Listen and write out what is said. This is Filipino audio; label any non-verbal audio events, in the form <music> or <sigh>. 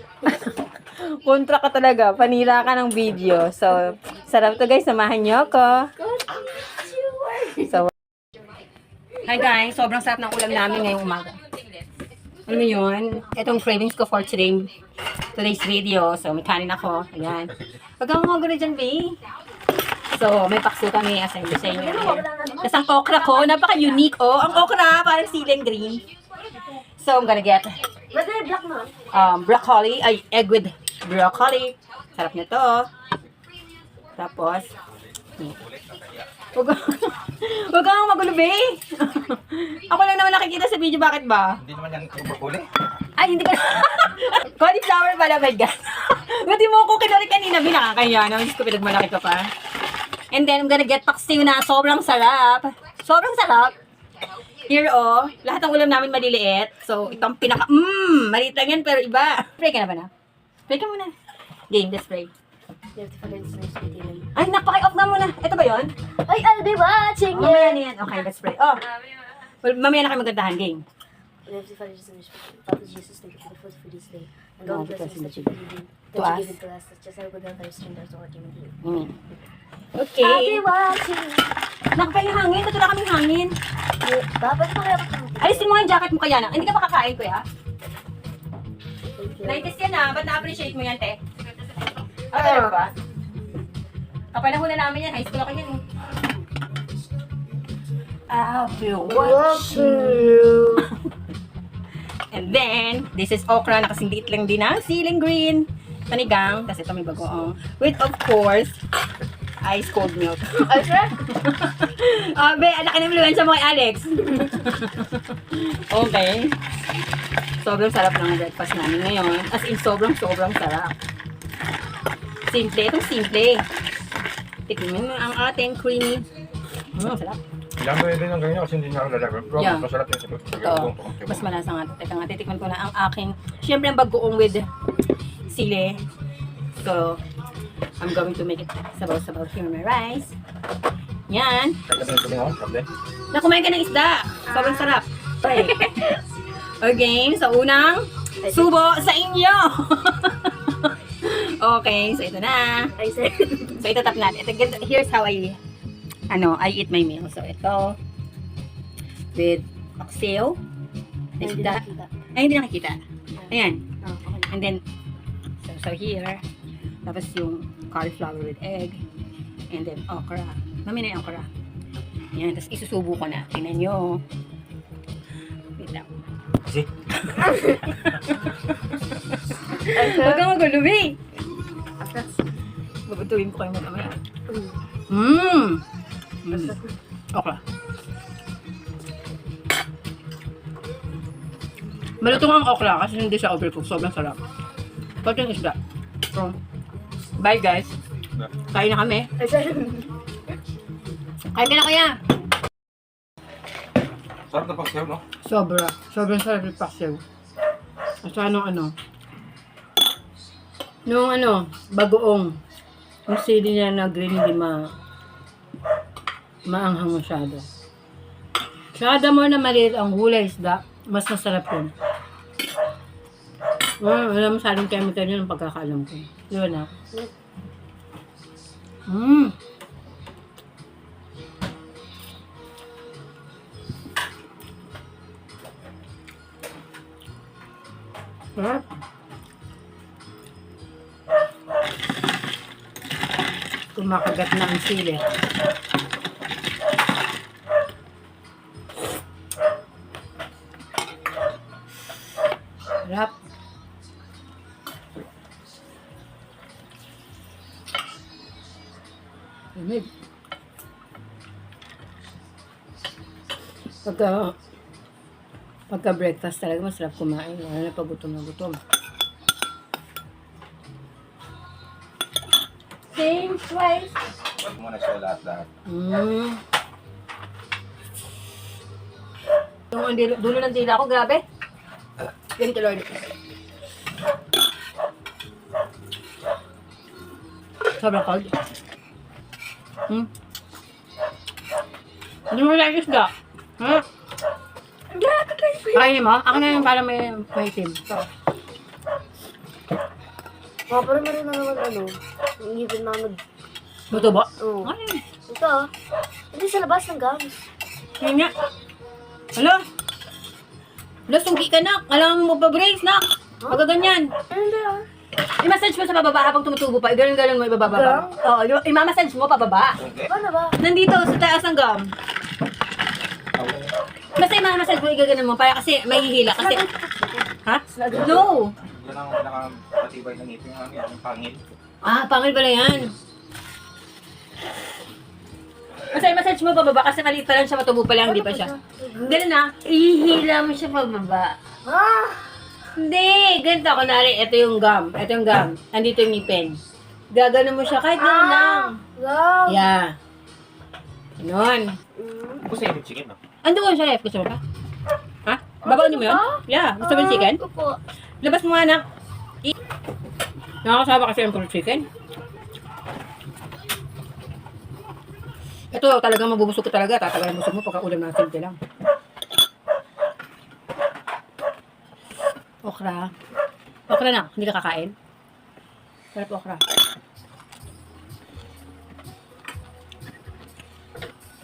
kontra ka talaga. Panira ka ng video. So, sarap to guys. Samahan niyo ako. So, Hi guys, sobrang sarap ng ulam namin ngayong umaga. Mo yun? Itong cravings ko for today, today's video. So, may kanin ako. Ayan. Huwag kang magulo dyan, babe. So, may pakso kami as I saying earlier. Tapos ang okra ko, napaka-unique oh. Ang okra, parang siling green. So, I'm gonna get na? um, broccoli, ay, egg with broccoli. Sarap nito. Tapos, hmm. Huwag <laughs> huwag kang magulo, babe. <laughs> Ako lang naman nakikita sa video, bakit ba? Hindi naman yan huli. Ay, hindi ko <laughs> Cauliflower pala, my God. Buti mo ko kinuri kanina, binakakaya na. Diyos ko, pinagmalaki ka pa. And then, I'm gonna get paksiw na sobrang sarap. Sobrang sarap. Here, oh. Lahat ng ulam namin maliliit. So, itong pinaka... Mmm! Maliit lang yan, pero iba. Spray ka na ba na? Spray ka muna. Game, the spray. Ay, napaki-off na muna. Ito ba yon? Ay, I'll be watching Mamaya it! na yan. Okay, let's spray. Oh. Well, mamaya na kayo magkantahan. Game. You to. Father Jesus, thank you for the food for this day. And in that the you give To that us. you give it to us. Just as we go down to our working with you. Mm. I'll Okay. be watching. Nakapay hangin. Tutula kaming hangin. Dapat pa kaya. Alisin mo nga yung jacket mo kaya na. Hindi ka makakain, kuya. You. Latest yan ah. Ba't na-appreciate mo yan, te? Ah, talaga ba? Kapanahon na namin yan. High school ako yan eh. I'll be watching. <laughs> And then, this is okra na kasing liit lang din ang siling green. Panigang. Kasi ito may bagoong. With, of course, ice cold milk. Ay, sir? <laughs> Abe, anak ka ng influensya mo kay Alex. okay. Sobrang sarap ng breakfast namin ngayon. As in, sobrang, sobrang sarap. Simple. Itong simple. Tikman mo ang ating creamy. Mm, sarap. Ilang din ang ganyan kasi hindi niya ako lalagay. Pero Yeah. masarap yan sa Ito, mas malasa nga. Teka nga, titikman ko na ang aking, syempre ang bagoong with sili. So, I'm going to make it sabaw-sabaw here my rice. Yan. Sabi. Na kumain ka ng isda. Sobrang sarap. Okay. <laughs> okay, sa unang subo sa inyo. <laughs> okay, so ito na. Ay, sir. So ito tap natin. Ito, here's how I, ano, I eat my meal. So ito, with paksiw, Hindi isda. nakita. Ay, hindi nakikita. Ayan. Oh, okay. And then, so, so here, tapos yung cauliflower with egg, and then okra. Mami na yung okra. Yan, tapos isusubo ko na. Tingnan nyo. Wait lang. Kasi, Huwag kang magulo, Babutuin ko kayo mamaya. Mmm! Mm. Okra. Malutong ang okra kasi hindi siya overcooked. Sobrang sarap. Pati yung isda. So, bye guys. Kain na kami. <laughs> Kain ka na kaya. sarap na pagsayaw, no? Sobra. Sobrang sarap yung paksiw. At saka nung ano, nung ano, bagoong, yung sili niya na green, hindi ma, maanghang masyado. Kada mo na maliit ang gulay isda, mas masarap yun. Wala, wala masyadong chemical yun ang pagkakaalam ko. Ba na? Mmm! Sarap. Kumakagat na ang sili. Sarap. Lamig. Pagka Pagka breakfast talaga masarap kumain. Lalo na pag gutom gutom. Same twice. Huwag mo na siya lahat-lahat. Mm. ang dilo, dulo ng dila ko. Grabe. Thank you, Lord. Sobrang cold. Hmm? Hindi mo like isda. Ha? Kainin mo? Ako na yung parang may maitim. Mga parang meron na naman ano. Yung ngipin na nag... Buto ba? Oo. Ay, Ito ah. Hindi sa labas ng gums. yun nga. Hala? Hala, sungki ka na. Alam mo pa brace na. Pagka ganyan. Hindi ah. I-massage mo sa bababa habang tumutubo pa. Ganun-ganun mo ibababa. Oo, i- i-massage mo pababa. Paano ba? Nandito sa taas ng gum. Basta i-massage mo, igaganon mo. Para kasi mahihila. Kasi, ha? No. Yan ang pinakapatibay ng ngipin ng yan, yung pangil. Ah, pangil pala yan. Basta i-massage mo pababa kasi maliit pa lang siya, matubo pa lang, hindi pa siya. Ganun na, ihihila mo siya pababa. Ah! Hindi, ganito. Kunwari, ito yung gum. Ito yung gum. Andito yung ngipin. Gaganon mo siya kahit gano'n lang. Wow! Yeah. Ganon. Mm. Gusto yung chicken, no? Ando ko siya, Ref. Gusto mo pa? Ha? Babaon mo yun? Yeah. Gusto mo yung chicken? Opo. Labas mo nga, anak. Nakakasama kasi ang pulled chicken. Ito, talagang mabubusog ka talaga. Tatagal ang busog mo pagka ulam ng simple lang. Okra. Okra na. Hindi ka kakain? Sarap okra.